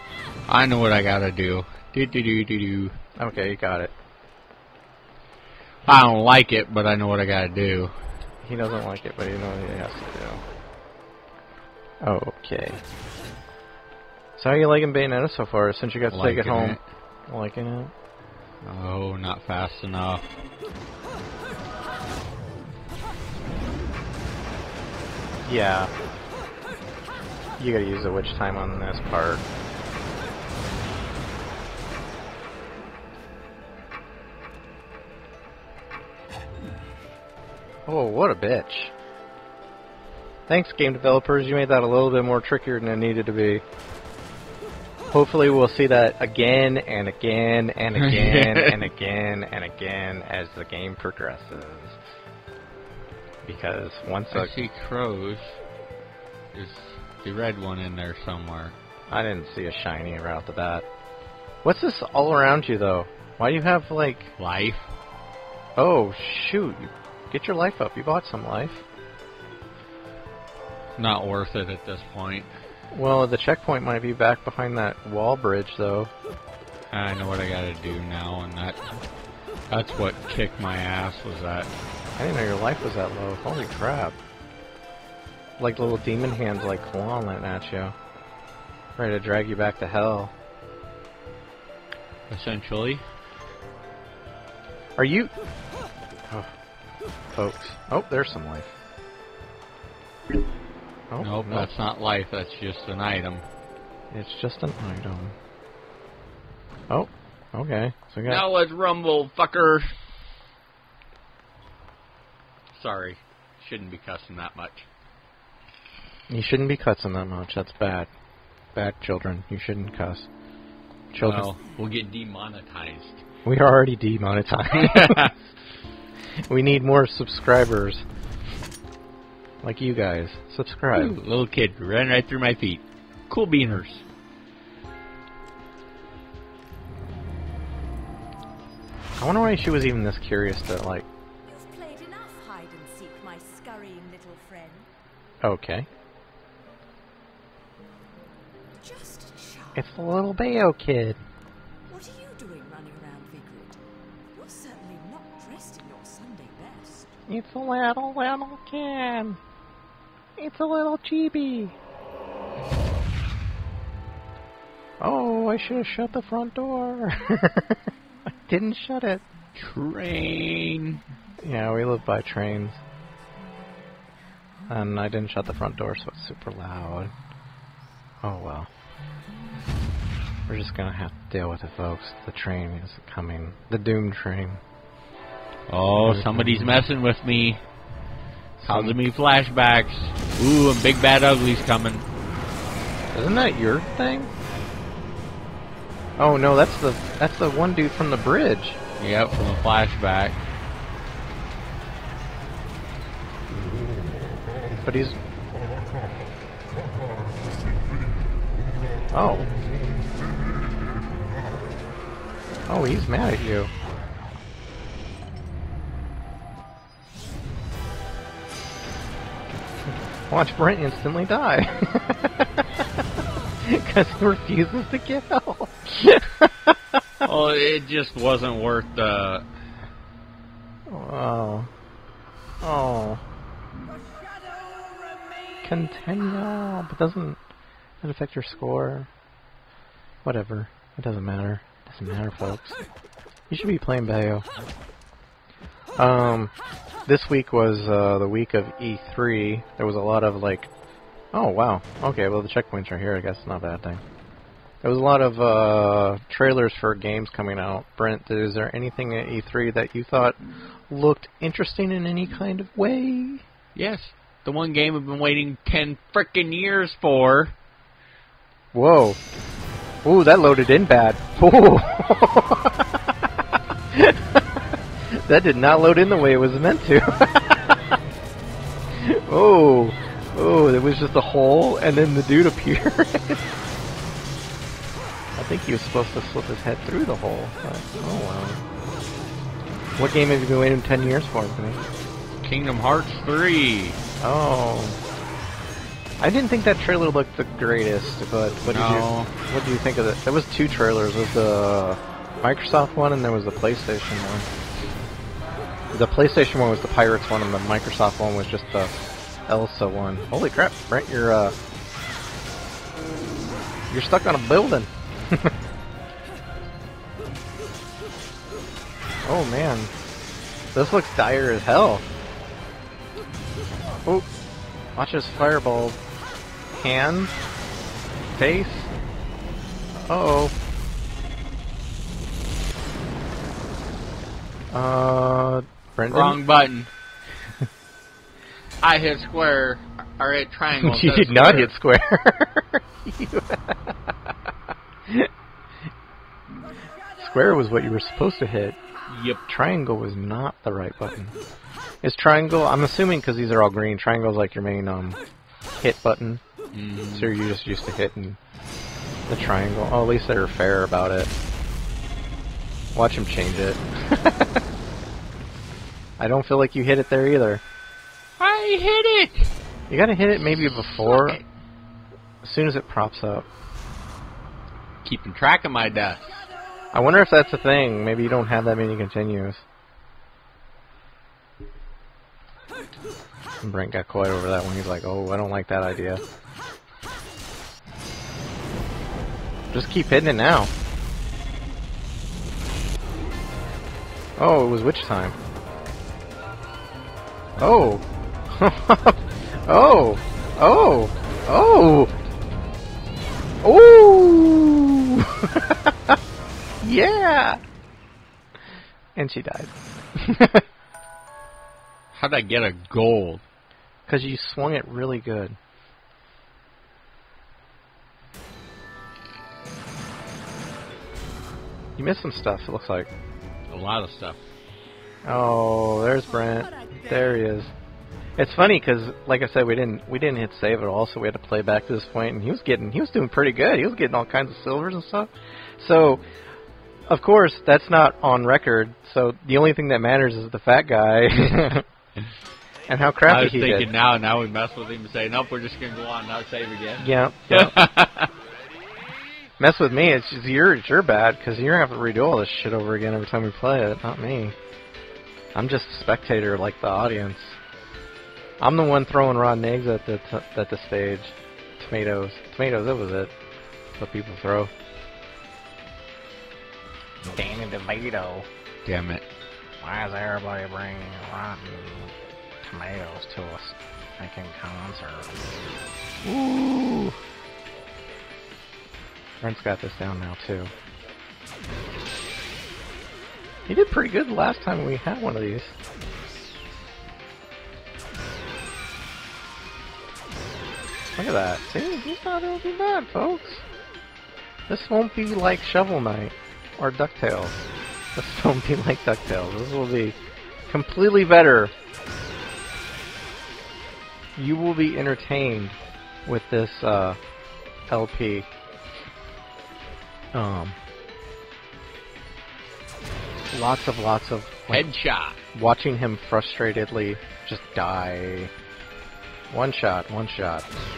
I know what I gotta do. Do do do do do. Okay, you got it. I don't like it, but I know what I gotta do. He doesn't like it, but he knows what he has to do. Okay. So how are you liking Bayonetta so far, since you got to take it home? it. Liking it? Oh, not fast enough. Yeah. You gotta use the witch time on this part. Oh, what a bitch. Thanks, game developers. You made that a little bit more trickier than it needed to be. Hopefully, we'll see that again and again and again and again and again as the game progresses. Because once a I see crows. There's the red one in there somewhere. I didn't see a shiny right off the bat. What's this all around you though? Why do you have like? Life. Oh shoot! You- Get your life up. You bought some life. Not worth it at this point. Well, the checkpoint might be back behind that wall bridge though. I know what I gotta do now, and that that's what kicked my ass was that. I didn't know your life was that low. Holy crap! Like little demon hands, like clawing at you, ready to drag you back to hell. Essentially, Are you? Oh, folks. Oh, there's some life. Oh, nope, no. that's not life. That's just an item. It's just an item. Oh. Okay. So we got Now let's rumble, fucker. Sorry. Shouldn't be cussing that much. You shouldn't be cussing that much. That's bad. Bad children. You shouldn't cuss. Children. Well, we'll get demonetized. we are already demonetized. we need more subscribers. Like you guys. Subscribe. Ooh, little kid ran right through my feet. Cool beaners. I wonder why she was even this curious to, like, okay. Just sharp. It's the little Bayo kid. What are you doing running around Vigrid? You're certainly not dressed in your Sunday best. It's a little, little kid. It's a little chibi. Oh, I should have shut the front door. I didn't shut it. Train. Yeah, we live by trains. And I didn't shut the front door, so it's super loud. Oh well. We're just gonna have to deal with it, folks. The train is coming. The doom train. Oh, somebody's messing with me. Causing me flashbacks. Ooh, and Big Bad Ugly's coming. Isn't that your thing? Oh no, that's the that's the one dude from the bridge. Yep, from the flashback. But he's Oh. Oh, he's mad at you. Watch Brent instantly die. Because he refuses to get help. oh, it just wasn't worth the. oh. Oh. Continue. But doesn't it affect your score? Whatever. It doesn't matter. It doesn't matter, folks. You should be playing Bayo. Um, this week was uh, the week of E3. There was a lot of like, oh wow, okay, well the checkpoints are here. I guess it's not a bad thing. There was a lot of uh, trailers for games coming out. Brent, is there anything at E3 that you thought looked interesting in any kind of way? Yes, the one game I've been waiting ten frickin' years for. Whoa. Ooh, that loaded in bad. Ooh. that did not load in the way it was meant to. oh. Oh, there was just a hole and then the dude appeared. I think he was supposed to slip his head through the hole. But, oh wow. What game have you been waiting 10 years for? Kingdom Hearts 3. Oh. I didn't think that trailer looked the greatest, but what did you what do you think of it? There was two trailers. There was the Microsoft one and there was the PlayStation one. The PlayStation one was the Pirates one and the Microsoft one was just the Elsa one. Holy crap, Brent, you're uh you're stuck on a building. oh man. This looks dire as hell. Oh, watch his fireball. Hands. Face. Uh oh. Uh, Brendan? Wrong button. I hit square. Or hit triangle. you did of not hit square. square was what you were supposed to hit. Yep. Triangle was not the right button. Is triangle? I'm assuming because these are all green. Triangle's like your main um hit button. Mhm. So you're just used to hitting the triangle. Oh, at least they're fair about it. Watch him change it. I don't feel like you hit it there either. I hit it. You gotta hit it maybe before, it. as soon as it props up. Keeping track of my death. I wonder if that's a thing. Maybe you don't have that many continues. Brent got quiet over that one. He's like, oh, I don't like that idea. Just keep hitting it now. Oh, it was witch time. Oh. oh. Oh. Oh. Oh. yeah! And she died. How'd I get a gold? Because you swung it really good. You missed some stuff, it looks like. A lot of stuff. Oh, there's Brent. There he is. It's funny because, like I said, we didn't we didn't hit save at all, so we had to play back to this point, and he was getting he was doing pretty good. He was getting all kinds of silvers and stuff. So, of course, that's not on record. So the only thing that matters is the fat guy and how crappy I was he thinking did. now, now we mess with him and say, nope, we're just gonna go on and not save again. Yeah, yeah. Mess with me, it's just you're it's your bad because you're gonna have to redo all this shit over again every time we play it, not me. I'm just a spectator, like the audience. I'm the one throwing rotten eggs at the t- at the stage. Tomatoes, tomatoes. That was it. What people throw. Damn tomato! Damn it. Why is everybody bringing rotten tomatoes to us? Making concert. Ooh. Brent's got this down now too. He did pretty good the last time we had one of these. Look at that. See, he's not doing too bad, folks. This won't be like Shovel Knight or DuckTales. This won't be like DuckTales. This will be completely better. You will be entertained with this uh, LP. Um, lots of lots of like, Headshot. watching him frustratedly just die. One shot, one shot.